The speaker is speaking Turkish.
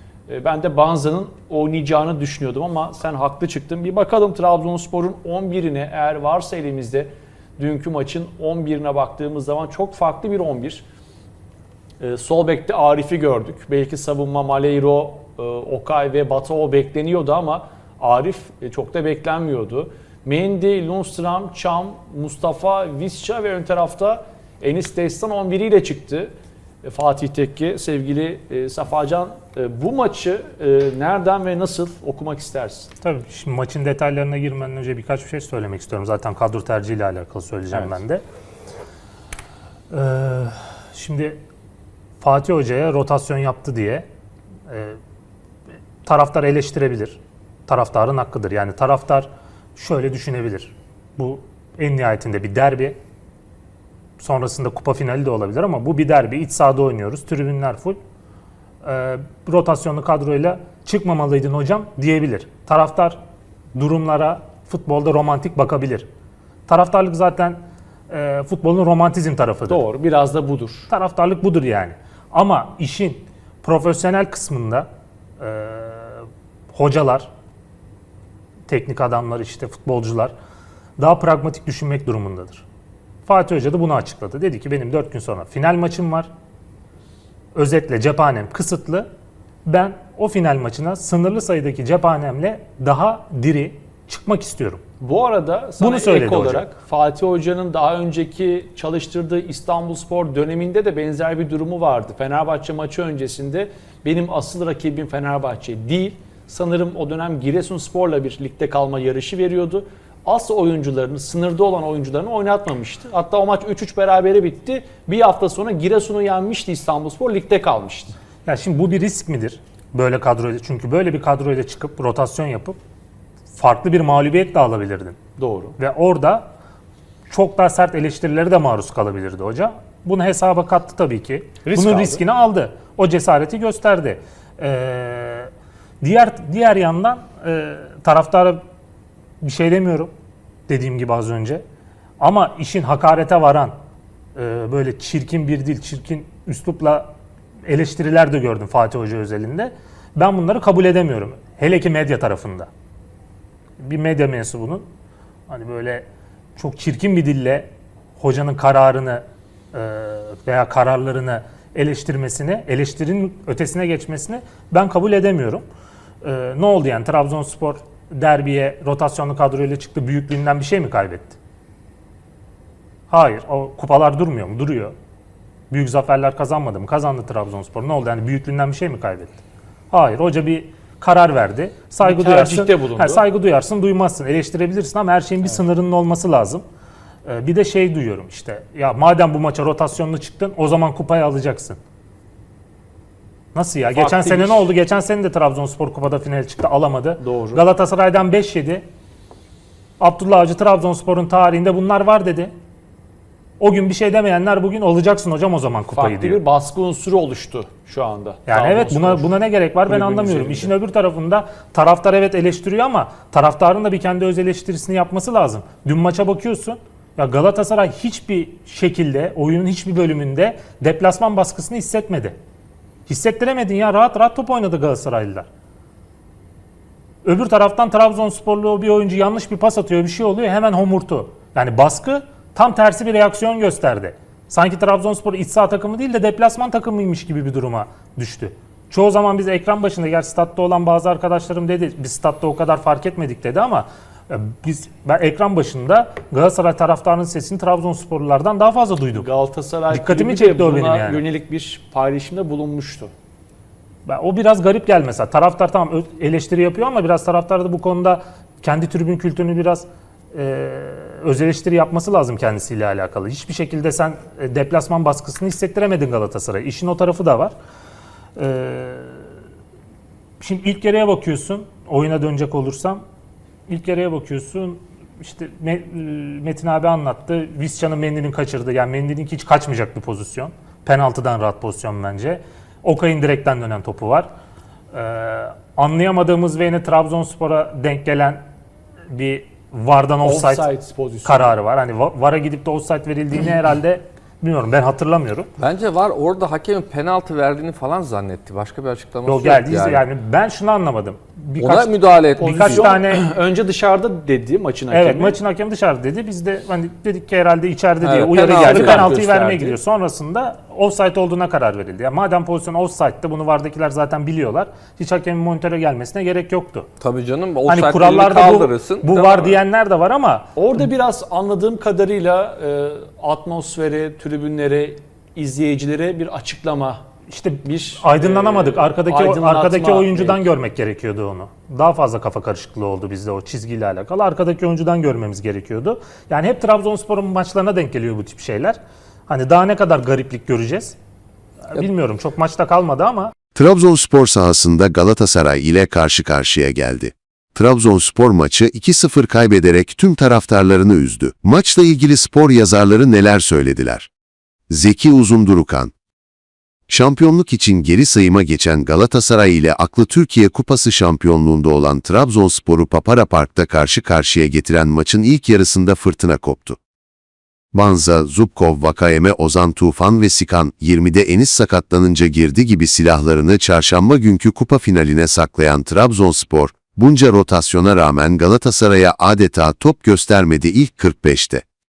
E, ben de Banza'nın oynayacağını düşünüyordum ama sen haklı çıktın. Bir bakalım Trabzonspor'un 11'ine eğer varsa elimizde dünkü maçın 11'ine baktığımız zaman çok farklı bir 11. E, sol bekte Arif'i gördük. Belki savunma Maleiro, e, Okay ve Batao bekleniyordu ama Arif e, çok da beklenmiyordu. Mendy, Lundstram, Çam, Mustafa, Visca ve ön tarafta Enis Destan 11 ile çıktı. E, Fatih Tekke, sevgili e, Safacan e, bu maçı e, nereden ve nasıl okumak istersin? Tabii şimdi maçın detaylarına girmeden önce birkaç bir şey söylemek istiyorum. Zaten kadro tercihiyle alakalı söyleyeceğim Evet. ben de. Ee, şimdi Fatih Hoca'ya rotasyon yaptı diye e, taraftar eleştirebilir. Taraftarın hakkıdır. Yani taraftar şöyle düşünebilir. Bu en nihayetinde bir derbi. Sonrasında kupa finali de olabilir ama bu bir derbi. İç sahada oynuyoruz. Tribünler full. Ee, rotasyonlu kadroyla çıkmamalıydın hocam diyebilir. Taraftar durumlara futbolda romantik bakabilir. Taraftarlık zaten e, futbolun romantizm tarafıdır. Doğru, biraz da budur. Taraftarlık budur yani. Ama işin profesyonel kısmında e, hocalar, teknik adamlar, işte futbolcular daha pragmatik düşünmek durumundadır. Fatih Hoca da bunu açıkladı. Dedi ki benim 4 gün sonra final maçım var. Özetle cephanem kısıtlı. Ben o final maçına sınırlı sayıdaki cephanemle daha diri çıkmak istiyorum. Bu arada sana Bunu ek hocam. olarak Fatih Hoca'nın daha önceki çalıştırdığı İstanbulspor döneminde de benzer bir durumu vardı. Fenerbahçe maçı öncesinde benim asıl rakibim Fenerbahçe değil. Sanırım o dönem Giresunspor'la bir ligde kalma yarışı veriyordu. Asıl oyuncularını, sınırda olan oyuncularını oynatmamıştı. Hatta o maç 3-3 berabere bitti. Bir hafta sonra Giresun'u yenmişti İstanbulspor, ligde kalmıştı. Ya şimdi bu bir risk midir? Böyle kadroyla çünkü böyle bir kadroyla çıkıp rotasyon yapıp farklı bir mağlubiyet de alabilirdin. Doğru. Ve orada çok daha sert eleştirilere de maruz kalabilirdi hoca. Bunu hesaba kattı tabii ki. Risk Bunun aldı. riskini aldı. O cesareti gösterdi. Ee, diğer diğer yandan e, taraftara bir şey demiyorum. Dediğim gibi az önce. Ama işin hakarete varan e, böyle çirkin bir dil, çirkin üslupla eleştiriler de gördüm Fatih Hoca özelinde. Ben bunları kabul edemiyorum. Hele ki medya tarafında bir medya mensubunun hani böyle çok çirkin bir dille hocanın kararını e, veya kararlarını eleştirmesini, eleştirinin ötesine geçmesini ben kabul edemiyorum. E, ne oldu yani Trabzonspor derbiye rotasyonlu kadroyla çıktı büyüklüğünden bir şey mi kaybetti? Hayır. O kupalar durmuyor mu? Duruyor. Büyük zaferler kazanmadı mı? Kazandı Trabzonspor. Ne oldu? Yani büyüklüğünden bir şey mi kaybetti? Hayır. Hoca bir karar verdi. Saygı duyarsın. bulundu. Ha, saygı duyarsın, duymazsın. Eleştirebilirsin ama her şeyin bir sınırının olması lazım. Ee, bir de şey duyuyorum işte. Ya madem bu maça rotasyonlu çıktın, o zaman kupayı alacaksın. Nasıl ya? Farklı Geçen sene ne oldu? Geçen sene de Trabzonspor kupada finale çıktı, alamadı. Doğru. Galatasaray'dan 5 yedi. Abdullah Avcı Trabzonspor'un tarihinde bunlar var dedi. O gün bir şey demeyenler bugün olacaksın hocam o zaman kupayı Farklı diyor. bir baskı unsuru oluştu şu anda. Yani evet buna buna ne gerek var ben anlamıyorum. üzerinde. İşin öbür tarafında taraftar evet eleştiriyor ama taraftarın da bir kendi öz eleştirisini yapması lazım. Dün maça bakıyorsun. Ya Galatasaray hiçbir şekilde oyunun hiçbir bölümünde deplasman baskısını hissetmedi. Hissettiremedin ya rahat rahat top oynadı Galatasaraylılar. Öbür taraftan Trabzonsporlu bir oyuncu yanlış bir pas atıyor, bir şey oluyor hemen homurtu. Yani baskı tam tersi bir reaksiyon gösterdi. Sanki Trabzonspor iç saha takımı değil de deplasman takımıymış gibi bir duruma düştü. Çoğu zaman biz ekran başında, gerçi statta olan bazı arkadaşlarım dedi, biz statta o kadar fark etmedik dedi ama e, biz ben ekran başında Galatasaray taraftarının sesini Trabzonsporlulardan daha fazla duydum. Galatasaray Dikkatimi çekti o benim yani. yönelik bir paylaşımda bulunmuştu. Ben- O biraz garip gel mesela. Taraftar tamam eleştiri yapıyor ama biraz taraftar da bu konuda kendi tribün kültürünü biraz e, öz eleştiri yapması lazım kendisiyle alakalı. Hiçbir şekilde sen e, deplasman baskısını hissettiremedin Galatasaray. İşin o tarafı da var. E, şimdi ilk yarıya bakıyorsun. Oyuna dönecek olursam. ilk yarıya bakıyorsun. İşte Me- Metin abi anlattı. Visca'nın Mendy'nin kaçırdı. Yani Mendy'nin hiç kaçmayacak bir pozisyon. Penaltıdan rahat pozisyon bence. Okay'ın direkten dönen topu var. Ee, anlayamadığımız ve yine Trabzonspor'a denk gelen bir Vardan offside, Offside pozisyonu. kararı var. Hani Va- VAR'a gidip de offside verildiğini herhalde bilmiyorum ben hatırlamıyorum. Bence var orada hakemin penaltı verdiğini falan zannetti. Başka bir açıklaması Yok geldi yani. yani ben şunu anlamadım. Birkaç Ona müdahale etmiş. birkaç tane önce dışarıda dedi maçın hakemi. Evet maçın hakemi dışarıda dedi. Biz de hani dedik ki herhalde içeride diye Evet, uyarı penaltı geldi. Penaltıyı gösterdi. vermeye gidiyor. Sonrasında offside olduğuna karar verildi. Ya madem pozisyon offside'de bunu VAR'dakiler zaten biliyorlar. Hiç hakemin monitöre gelmesine gerek yoktu. Tabii canım. Hani kurallarda bu, kaldırırsın. bu var mi? diyenler de var ama Orada biraz anladığım kadarıyla e, atmosfere, tribünlere, izleyicilere bir açıklama, işte bir aydınlanamadık. e, Arkadaki aydınlatma arkadaki oyuncudan belki. görmek gerekiyordu onu. Daha fazla kafa karışıklığı oldu bizde o çizgiyle alakalı. Arkadaki oyuncudan görmemiz gerekiyordu. Yani hep Trabzonspor'un maçlarına denk geliyor bu tip şeyler. Hani daha ne kadar gariplik göreceğiz? Bilmiyorum. Çok maçta kalmadı ama Trabzonspor sahasında Galatasaray ile karşı karşıya geldi. Trabzonspor maçı 2-0 kaybederek tüm taraftarlarını üzdü. Maçla ilgili spor yazarları neler söylediler? Zeki Uzundurukan Şampiyonluk için geri sayıma geçen Galatasaray ile aklı Türkiye Kupası şampiyonluğunda olan Trabzonspor'u Papara Park'ta karşı karşıya getiren maçın ilk yarısında fırtına koptu. Banza, Zubkov, Vakayeme, Ozan Tufan ve Sikan 20'de Enis sakatlanınca girdi gibi silahlarını çarşamba günkü kupa finaline saklayan Trabzonspor, bunca rotasyona rağmen Galatasaray'a adeta top göstermedi ilk 45'te.